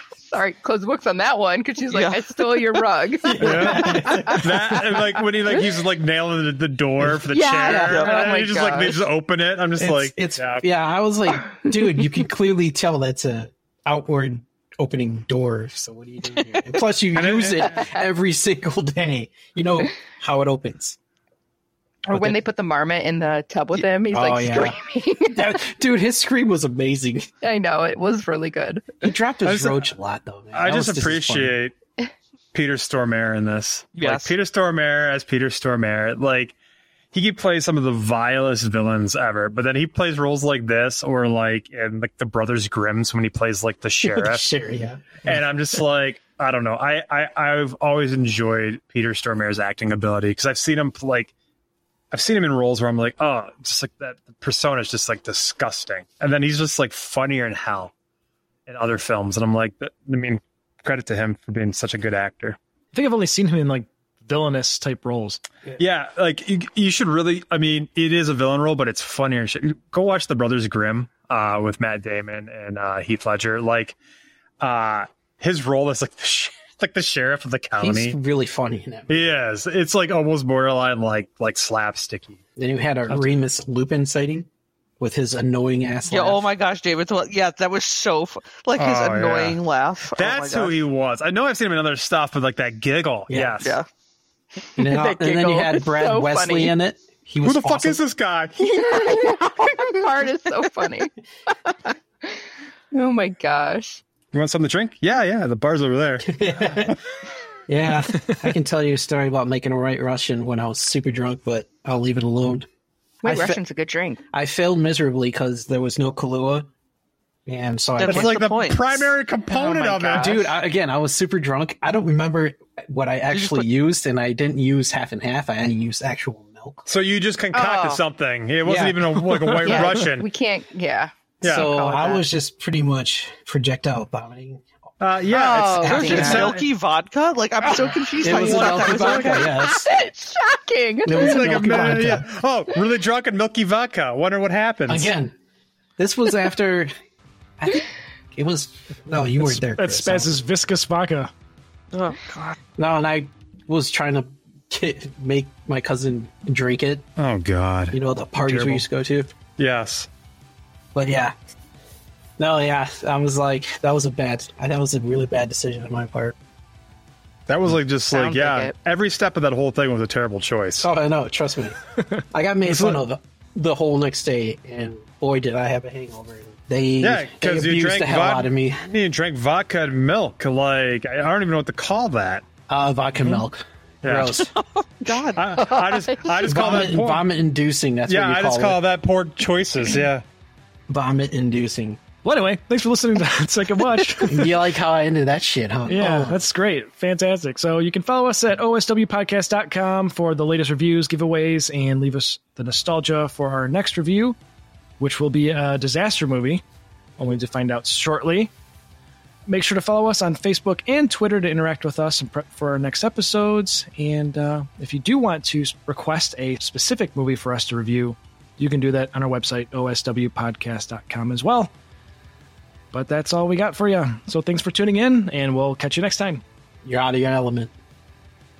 Sorry, close books on that one because she's like, "I stole your rug." that and like when he like he's like nailing the, the door for the Yeah, chair yeah. Oh and my he just like they gosh. just open it I'm just It's- like it's yeah. yeah. I was like, dude, you can clearly tell that's a outward opening door. So what do you do? Here? And plus, you use it every single day. You know how it opens. or when they put the marmot in the tub with him, he's Oh, like yeah. screaming. That- dude, his scream was amazing. I know it was really good. He dropped I his just- roach a lot though. Man. I That just was as funny. appreciate Peter Stormare in this. Like Yes. Peter Stormare as Peter Stormare, like he could play some of the vilest villains ever, but then he plays roles like this or like in like the Brothers Grimm's when he plays like the sheriff. Sure, yeah. and I'm just like, I don't know. I, I I've always enjoyed Peter Stormare's acting ability because I've seen him like I've seen him in roles where I'm like, oh, just like that persona is just like disgusting, and then he's just like funnier in hell in other films, and I'm like, th- I mean, credit to him for being such a good actor. I think I've only seen him in like villainous type roles. Yeah, like you, you should really. I mean, it is a villain role, but it's funnier. and shit. Go watch The Brothers Grimm uh, with Matt Damon and uh, Heath Ledger. Like uh, his role is like the sh- like the sheriff of the He's county. really funny in that. He is. It's like almost borderline like like slapsticky. Then you had a Remus Lupin sighting with his annoying ass. Yeah. laugh. Oh my gosh, David. Thwell- Yeah, that was so fu- like his Oh, yeah. annoying laugh. Oh my That's who gosh. he was. I know I've seen him in other stuff, but like that giggle. Yeah. Yes. Yeah. And then, That and then you giggle had is Brad so Wesley funny. in it. He Who was the fuck awesome. is this guy? that part is so funny. oh my gosh! You want something to drink? Yeah, yeah. The bar's over there. Yeah, I can tell you a story about making a right Russian when I was super drunk, but I'll leave it alone. I White fe- Russian's a good drink. I failed miserably because there was no Kahlua, and so I. Can't, That's That's What's like the the, point? primary component Oh my of gosh. it. dude, I, again, I was super drunk. I don't remember what I just actually used, and I didn't use half and half. I only used actual milk. milk. So you just concocted Oh. something. It wasn't Yeah. even a, like a white Yeah, Russian. We can't. Yeah. so Call it I that. was just pretty much projectile vomiting. Uh, yeah, it's- Oh, was it damn. milky vodka? Like I'm so confused. It how was Oh, you a milky thought that was vodka, okay. yes. It's shocking. It was a milky vodka. yeah. Oh, really drunk and milky vodka. Wonder what happens. Again, this was after. I think it was. No, you weren't there. That's Chris. Spaz's viscous vodka. Oh god. No, and I was trying to get, make my cousin drink it. Oh god. You know the parties Terrible. we used to go to. Yes. But yeah. No, yeah, I was like, that was a bad, that was a really bad decision on my part. That was like just like Sounds yeah. like it. every step of that whole thing was a terrible choice. Oh, I know, trust me. I got made fun of the whole next day, and boy, did I have a hangover. They, Yeah, they because abused you drank the hell vodka. out of me. You drank vodka and milk. Like I don't even know what to call that. Uh, vodka Hmm? milk. Gross. God. I, I just I just call that vomit, poor. vomit inducing. That's yeah, what I you call just it. call that poor choices. Yeah. Vomit inducing. Well, anyway, thanks for listening to It's Like a Watch. you like how I ended that shit, huh? Oh, Yeah, that's great. Fantastic. So you can follow us at oswpodcast.com for the latest reviews, giveaways, and leave us the nostalgia for our next review, which will be a disaster movie, only to find out shortly. Make sure to follow us on Facebook and Twitter to interact with us and prep for our next episodes. And uh, if you do want to s- request a specific movie for us to review, you can do that on our website, oswpodcast.com as well. But that's all we got for you. So thanks for tuning in, and we'll catch you next time. You're out of your element.